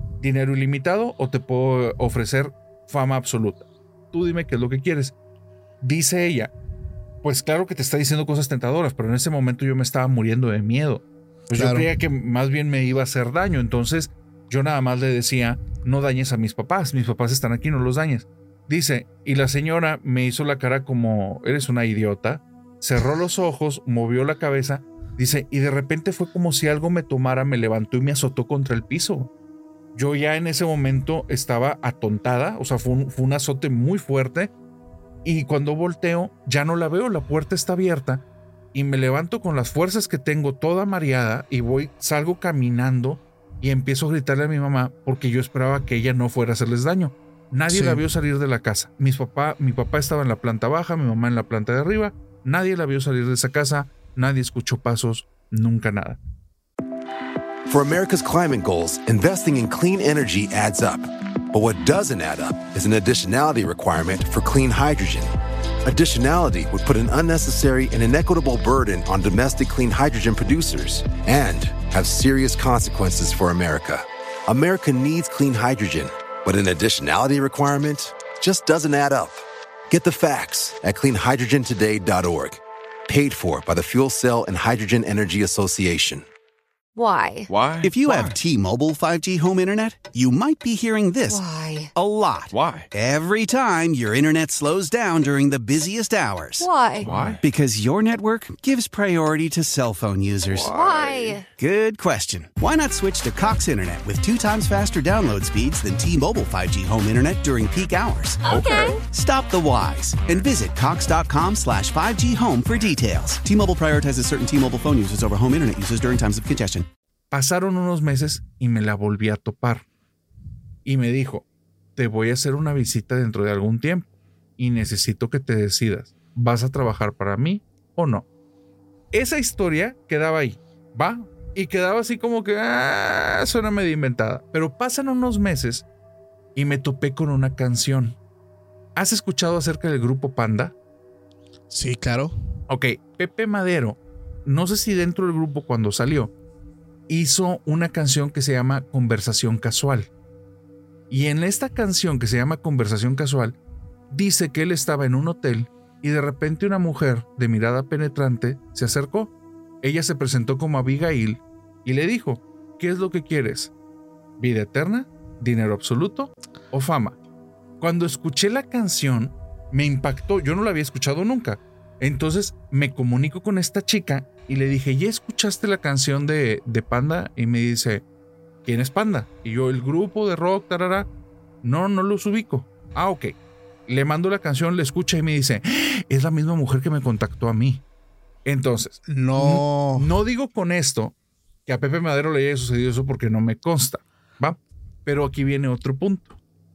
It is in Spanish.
dinero ilimitado o te puedo ofrecer fama absoluta. Tú dime qué es lo que quieres. Dice ella, pues claro que te está diciendo cosas tentadoras, pero en ese momento yo me estaba muriendo de miedo. Pues yo creía que más bien me iba a hacer daño. Entonces yo nada más le decía, no dañes a mis papás, mis papás están aquí, no los dañes. Dice, y la señora me hizo la cara como, eres una idiota, cerró los ojos, movió la cabeza, dice, y de repente fue como si algo me tomara, me levantó y me azotó contra el piso. Yo ya en ese momento estaba atontada, o sea, fue un, fue un azote muy fuerte, y cuando volteo ya no la veo, la puerta está abierta, y me levanto con las fuerzas que tengo toda mareada, y voy, salgo caminando, y empiezo a gritarle a mi mamá porque yo esperaba que ella no fuera a hacerles daño. Nadie Sí. la vio salir de la casa. Mis papá, mi papá estaba en la planta baja, mi mamá en la planta de arriba. Nadie la vio salir de esa casa. Nadie escuchó pasos, nunca nada. For America's climate goals, investing in clean energy adds up. But what doesn't add up is an additionality requirement for clean hydrogen. Additionality would put an unnecessary and inequitable burden on domestic clean hydrogen producers and have serious consequences for America. America needs clean hydrogen, but an additionality requirement just doesn't add up. Get the facts at cleanhydrogentoday.org. Paid for by the Fuel Cell and Hydrogen Energy Association. Why? Why? If you have T-Mobile 5G home internet, you might be hearing this Why? a lot. Why? Every time your internet slows down during the busiest hours. Why? Why? Because your network gives priority to cell phone users. Why? Good question. Why not switch to Cox Internet with two times faster download speeds than T-Mobile 5G home internet during peak hours? Okay. Stop the whys and visit cox.com slash 5G home for details. T-Mobile prioritizes certain T-Mobile phone users over home internet users during times of congestion. Pasaron unos meses y me la volví a topar. Y me dijo, te voy a hacer una visita dentro de algún tiempo y necesito que te decidas, ¿vas a trabajar para mí o no? Esa historia quedaba ahí, ¿va? Y quedaba así como que, ah, suena medio inventada. Pero pasan unos meses y me topé con una canción. ¿Has escuchado acerca del grupo Panda? Sí, claro. Ok, Pepe Madero, no sé si dentro del grupo cuando salió, hizo una canción que se llama Conversación Casual. Y en esta canción que se llama Conversación Casual, dice que él estaba en un hotel y de repente una mujer de mirada penetrante se acercó. Ella se presentó como Abigail y le dijo, ¿qué es lo que quieres? ¿Vida eterna? ¿Dinero absoluto? ¿O fama? Cuando escuché la canción, me impactó, yo no la había escuchado nunca. Entonces me comunico con esta chica y le dije, ¿ya escuchaste la canción de, de Panda? Y me dice, ¿quién es Panda? Y yo, el grupo de rock, tarara. No, no los ubico. Ah, ok. Le mando la canción, le escucha y me dice, es la misma mujer que me contactó a mí. Entonces, No. no digo con esto que a Pepe Madero le haya sucedido eso porque no me consta, ¿va? Pero aquí viene otro punto.